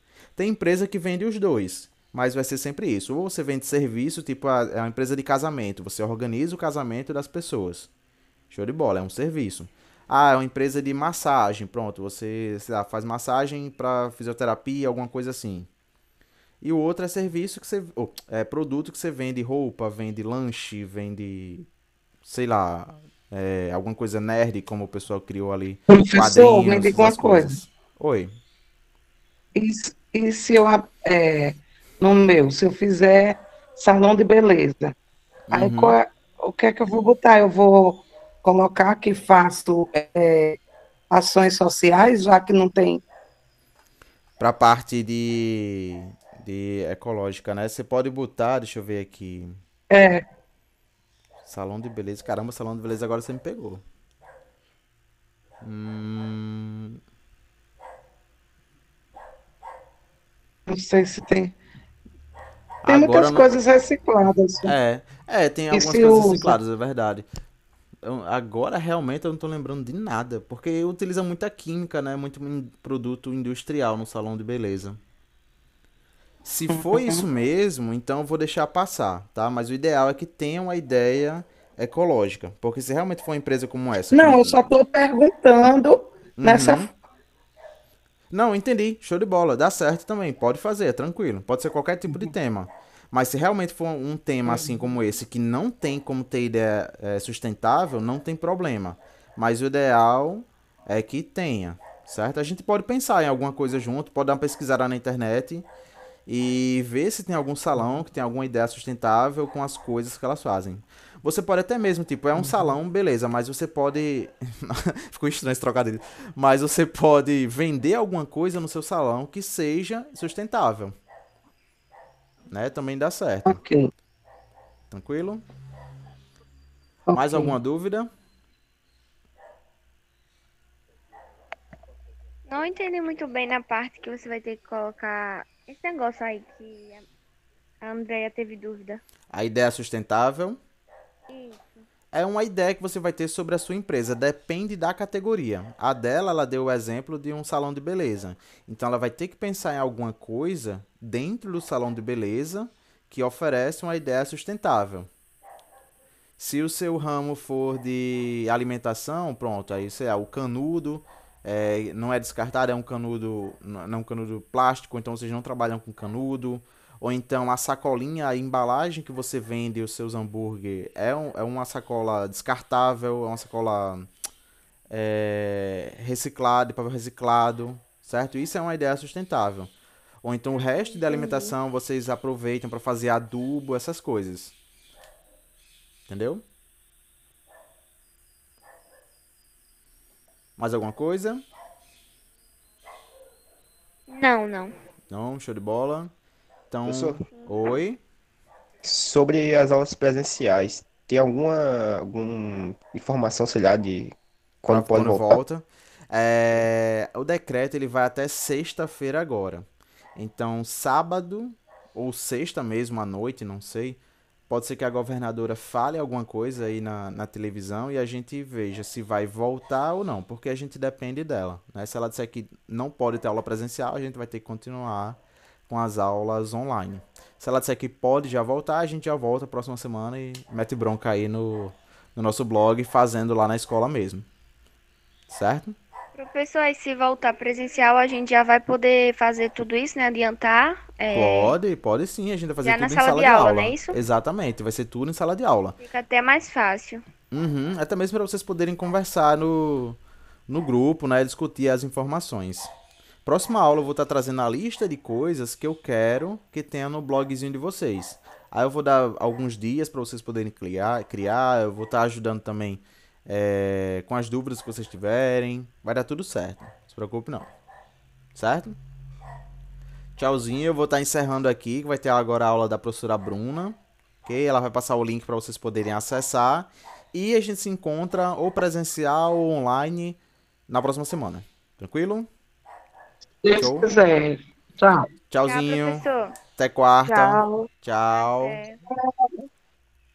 Tem empresa que vende os dois, mas vai ser sempre isso. Ou você vende serviço, tipo a, é uma empresa de casamento, você organiza o casamento das pessoas. Show de bola, é um serviço. Ah, é uma empresa de massagem, pronto, você lá, faz massagem para fisioterapia, alguma coisa assim. E o outro é serviço que você. Oh, é produto que você vende roupa, vende lanche, vende. Sei lá. É, alguma coisa nerd, como o pessoal criou ali. Professor, me diga uma coisa. Oi. E, e se eu. É, no meu, se eu fizer salão de beleza, aí uhum. é, o que é que eu vou botar? Eu vou colocar que faço é, ações sociais, já que não tem. Para a parte de, de ecológica, né? Você pode botar, deixa eu ver aqui. É. Salão de beleza. Caramba, salão de beleza agora você me pegou. Hum... Não sei se tem. Tem agora muitas não... coisas recicladas. É, é, tem algumas coisas usa. recicladas, é verdade. Agora realmente eu não tô lembrando de nada, porque utiliza muita química, né? Muito produto industrial no salão de beleza. Se for isso mesmo, então eu vou deixar passar, tá? Mas o ideal é que tenha uma ideia ecológica, porque se realmente for uma empresa como essa. Não, que... eu só tô perguntando uhum. nessa. Não, entendi. Show de bola. Dá certo também. Pode fazer, é tranquilo. Pode ser qualquer tipo de tema. Mas se realmente for um tema assim uhum. como esse, que não tem como ter ideia é, sustentável, não tem problema. Mas o ideal é que tenha, certo? A gente pode pensar em alguma coisa junto, pode dar uma pesquisada na internet e ver se tem algum salão que tem alguma ideia sustentável com as coisas que elas fazem. Você pode até mesmo, tipo, é um uhum. salão, beleza, mas você pode. Ficou estranho esse trocadilho. Mas você pode vender alguma coisa no seu salão que seja sustentável né? Também dá certo. Ok. Tranquilo? Okay. Mais alguma dúvida? Não entendi muito bem na parte que você vai ter que colocar esse negócio aí que a Andrea teve dúvida. A ideia sustentável? Isso é uma ideia que você vai ter sobre a sua empresa. Depende da categoria. A dela, ela deu o exemplo de um salão de beleza. Então, ela vai ter que pensar em alguma coisa dentro do salão de beleza que oferece uma ideia sustentável. Se o seu ramo for de alimentação, pronto, aí você é o canudo, é, não é descartado, é um canudo, não é um canudo plástico, então vocês não trabalham com canudo. Ou então a sacolinha, a embalagem que você vende os seus hambúrguer é, um, é uma sacola descartável, é uma sacola é, reciclada, papel reciclado, certo? Isso é uma ideia sustentável. Ou então o resto da alimentação vocês aproveitam para fazer adubo, essas coisas. Entendeu? Mais alguma coisa? Não, não. Não, show de bola. Então, Professor, oi. Sobre as aulas presenciais, tem alguma, alguma informação, sei lá, de quando pode quando voltar? volta? É, o decreto ele vai até sexta-feira agora. Então, sábado ou sexta mesmo à noite, não sei. Pode ser que a governadora fale alguma coisa aí na, na televisão e a gente veja se vai voltar ou não, porque a gente depende dela. Né? Se ela disser que não pode ter aula presencial, a gente vai ter que continuar com as aulas online. Se ela disser que pode já voltar, a gente já volta próxima semana e mete bronca aí no, no nosso blog, fazendo lá na escola mesmo. Certo? Professor, aí se voltar presencial, a gente já vai poder fazer tudo isso, né? Adiantar? É... Pode, pode sim. A gente vai fazer já tudo na sala, sala de, aula, aula, não é isso? Exatamente, vai ser tudo em sala de aula. Fica até mais fácil. Uhum, até mesmo para vocês poderem conversar no, no grupo, né? Discutir as informações. Próxima aula eu vou estar trazendo a lista de coisas que eu quero que tenha no blogzinho de vocês. Aí eu vou dar alguns dias para vocês poderem criar, criar. Eu vou estar ajudando também é, com as dúvidas que vocês tiverem. Vai dar tudo certo. Não se preocupe não. Certo? Tchauzinho. Eu vou estar encerrando aqui. Que vai ter agora a aula da professora Bruna. Ok? Ela vai passar o link para vocês poderem acessar. E a gente se encontra ou presencial ou online na próxima semana. Tranquilo? Deus Show. quiser. Tchau. Tchauzinho. Tchau, Até quarta. Tchau. Tchau.